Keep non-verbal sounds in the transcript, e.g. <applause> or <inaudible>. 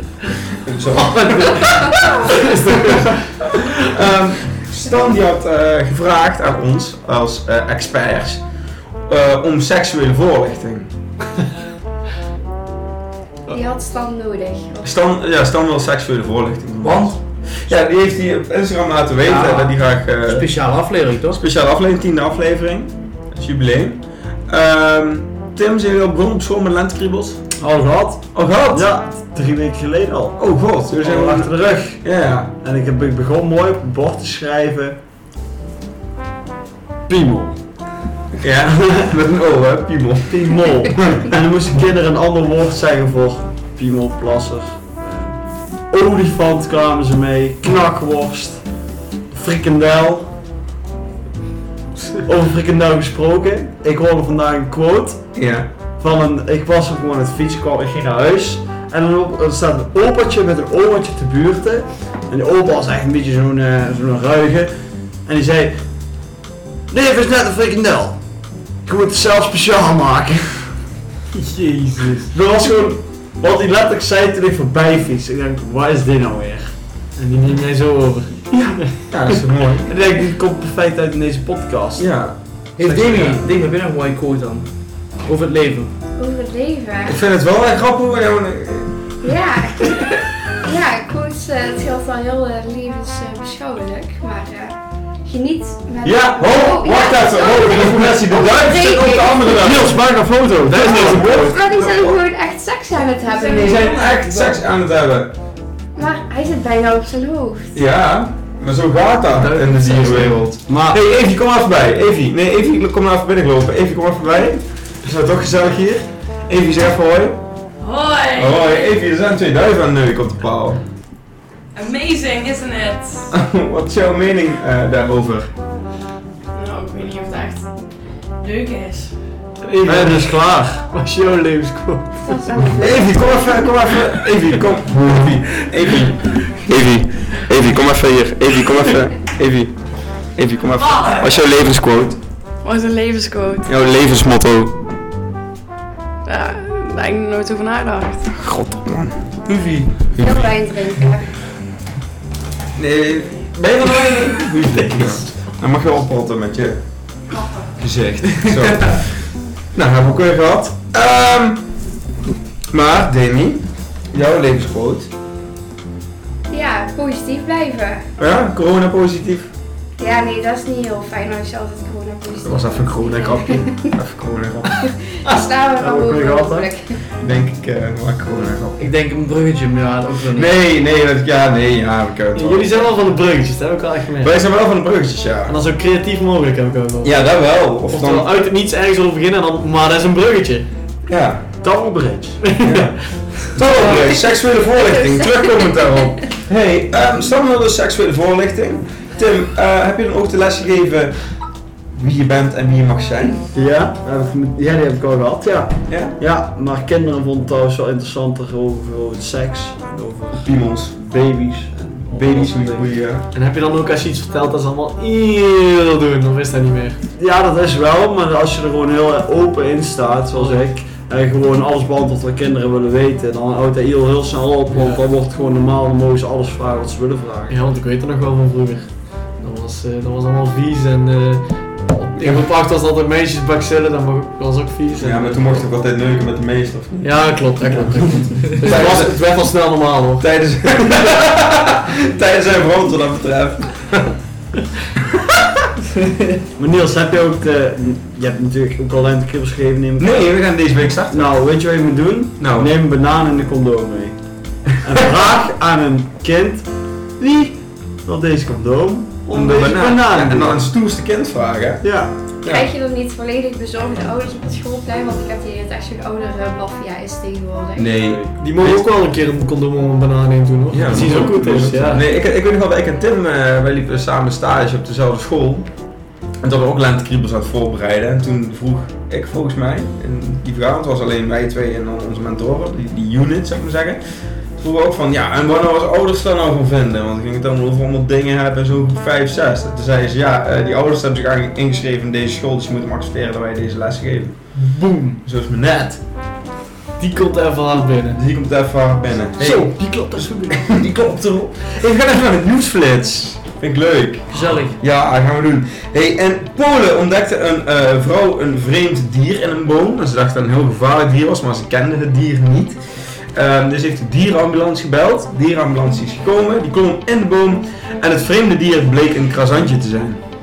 Zo. <laughs> Ehm, Stan die had eh, gevraagd aan ons als eh, experts eh, om seksuele voorlichting. Die had stand nodig. Stan, ja, Stan wil seksuele voorlichting. doen. Want? Ja, die heeft hij op Instagram laten weten. Ja. Dat die graag eh, Speciale aflevering, toch? speciale aflevering, tiende aflevering. Het is jubileum. Ehm, Tim, zijn jullie al begonnen op school met lentekriebels? Al gehad? Oh god! Ja, drie weken geleden al. Oh god, jullie zijn Al wel achter de rug. Ja. En ik heb ik begon mooi op het bord te schrijven. Piemel. Ja, <laughs> met een O hè, piemel. Piemel. en dan moesten kinderen een ander woord zeggen voor piemelplasser. Eh, Olifant kwamen ze mee, knakworst, frikandel. Over frikandel gesproken, ik hoorde vandaag een quote Ja. van een, ik was er gewoon aan het fietsen, kwam, ik ging naar huis. En dan op- er staat een opaatje met een omaatje te buurten. En die opa was echt een beetje zo'n eh, zo'n ruige. En die zei, neef is net een frikandel. Je moet het zelf speciaal maken. <laughs> Jezus. Dat was gewoon wat hij letterlijk zei toen ik voorbij fietste. Ik denk, waar is dit nou weer? En die neem jij zo over. Ja, dat is toch mooi. En ik denk, dit komt perfect uit in deze podcast. Ja. Heeft Demi, Demi, heb je nog nou een mooie quote dan? Over het leven. Over het leven. Ik vind het wel echt grappig, maar gewoon, eh, <laughs> Ja, ja quotes, eh, het geldt wel heel eh, levensbeschouwelijk, maar eh, geniet met... Ja, ho, Oh, wacht ja. even. Ho, de informatie, de duif zit op de andere duif. Niels, maak een foto! Dat is Ja. niet een woord! Maar die zijn gewoon echt seks aan het hebben Die nu. zijn echt seks aan het hebben. Maar hij zit bijna op zijn hoofd. Ja, maar zo gaat dat Duif in de is seks. dierenwereld. Maar Hey Evie, kom even bij. Evie, nee Evie, kom maar even binnenlopen. Evie, kom even bij. Is dat toch gezellig hier? Evie, zeg even hoi. Hoi! Hoi Evie, er zijn twee duiven aan de neuk op de paal. <laughs> Amazing, isn't it? Wat is jouw mening eh, daarover? Nou, ik weet niet of het echt leuk is. We Even, hebben dus klaar. was jouw levensquote? Dat is ook Evie, kom even, kom even. Evie, kom. Evie, Evie, Evie, Evie, kom even hier. Evie, kom even. Evie, Evie, kom even. Wat is jouw levensquote? Wat is een levensquote? Jouw levensmotto? Ja, daar heb ik nog nooit over nagedacht. God, man. Evie. Veel wijn drinken. Nee, ben je nog Dan mag je oppotten met je gezicht. Zo. <laughs> nou, hebben we ook weer gehad. Ehm, maar, Demi, jouw levensquote. Ja, positief blijven. Ja, corona positief. Ja, nee, dat is niet heel fijn als je altijd corona positief Dat was even een corona grapje. even corona grapje. <laughs> Dan staan we Ja, wel dat kon ik boven altijd. hopelijk. Denk ik, eh maar corona grapje. Ik denk een bruggetje, maar ja, dat ook wel niet. Nee, nee, dat, ja, nee, ja, we kunnen het wel. Jullie zijn wel van de bruggetjes, dat heb ik al echt gemerkt. Wij zijn wel van de bruggetjes, ja. En dan zo creatief mogelijk heb ik ook wel. Ja, dat wel. Of Oftewel dan, uit het niets ergens over beginnen en dan, maar dat is een bruggetje. ja. Double bridge. <laughs> Ja. Toch, eh, seksuele <laughs> voorlichting, terugkomend daarop. Hey, ehm Sam wilde seksuele voorlichting. Tim, eh, heb je dan ook de les gegeven wie je bent en wie je mag zijn? Ja, heb ik met- ja, die heb ik al gehad, ja. Ja? Ja, maar kinderen vonden het trouwens wel interessanter over, over seks en over Piemels. baby's. en Baby's, al dat soort hoe dingen. je... En heb je dan ook als je iets vertelt dat ze allemaal heel doen, dan is dat niet meer. Ja, dat is wel, maar als je er gewoon heel open in staat, zoals ik, en gewoon alles beantwoordt wat kinderen willen weten, dan houdt dat heel, heel snel op, want Ja. dan wordt het gewoon normaal, dan mogen ze alles vragen wat ze willen vragen. Ja, want ik weet er nog wel van vroeger. Dat was, eh, dat was allemaal vies en eh in mijn pacht was altijd meisjes bakcellen, dat mag- was ook vies. en- Ja, maar toen mocht ik ook altijd neuken met de meester, of niet? Ja, klopt, dat klopt. dat klopt. Dus het, was, het werd al snel normaal hoor. <laughs> Tijdens... <laughs> Tijdens zijn verand wat dat betreft. Maar Niels, heb je ook de, je hebt natuurlijk ook al een keer geschreven, neem ik aan. Nee, we gaan deze week starten. Nou, weet je wat je moet doen? Nou. Neem een banaan en een condoom mee. En <laughs> vraag aan een kind, wie wil deze condoom om Om de deze banaan. banaan? En dan het stoerste kind vragen. Ja. Krijg je dan niet volledig bezorgde ouders op het schoolplein? Want ik heb hier het echt zo'n oudere blaffia is tegenwoordig. Nee, Die mogen ook wel een keer een condoom om een banaan heen doen hoor. Ja, dat is ook goed is. Ja. Nee, ik, ik weet nog wel, wij en Tim, eh, wij liepen samen stage op dezelfde school. En toen hadden we ook lentekriebels aan het voorbereiden. En toen vroeg ik volgens mij, en die vergadering het was alleen wij twee en dan onze mentoren, die, die unit zou ik maar zeggen. Toen vroegen we ook van, ja, en wat nou als ouders daar nou van vinden? Want ik ging het dan over allemaal dingen hebben, zo 5, 6. En toen zeiden ze, ja, eh, die ouders hebben zich eigenlijk ingeschreven in deze school, dus je moet hem accepteren dat wij deze les geven. Boom. Zo is me net. Die komt even hard binnen. Dus die komt even binnen. Hey, Zo, die klopt er zo binnen. <laughs> die klopt erop. Hey, we gaan even naar het nieuwsflits. Vind ik leuk. Gezellig. Ja, dat gaan we doen. Hey, en Polen ontdekte een eh, vrouw een vreemd dier in een boom. En ze dacht dat het een heel gevaarlijk dier was, maar ze kende het dier niet. Ehm, dus heeft de dierenambulance gebeld. De dierenambulance is gekomen, die klom in de boom. En het vreemde dier bleek een krasantje te zijn.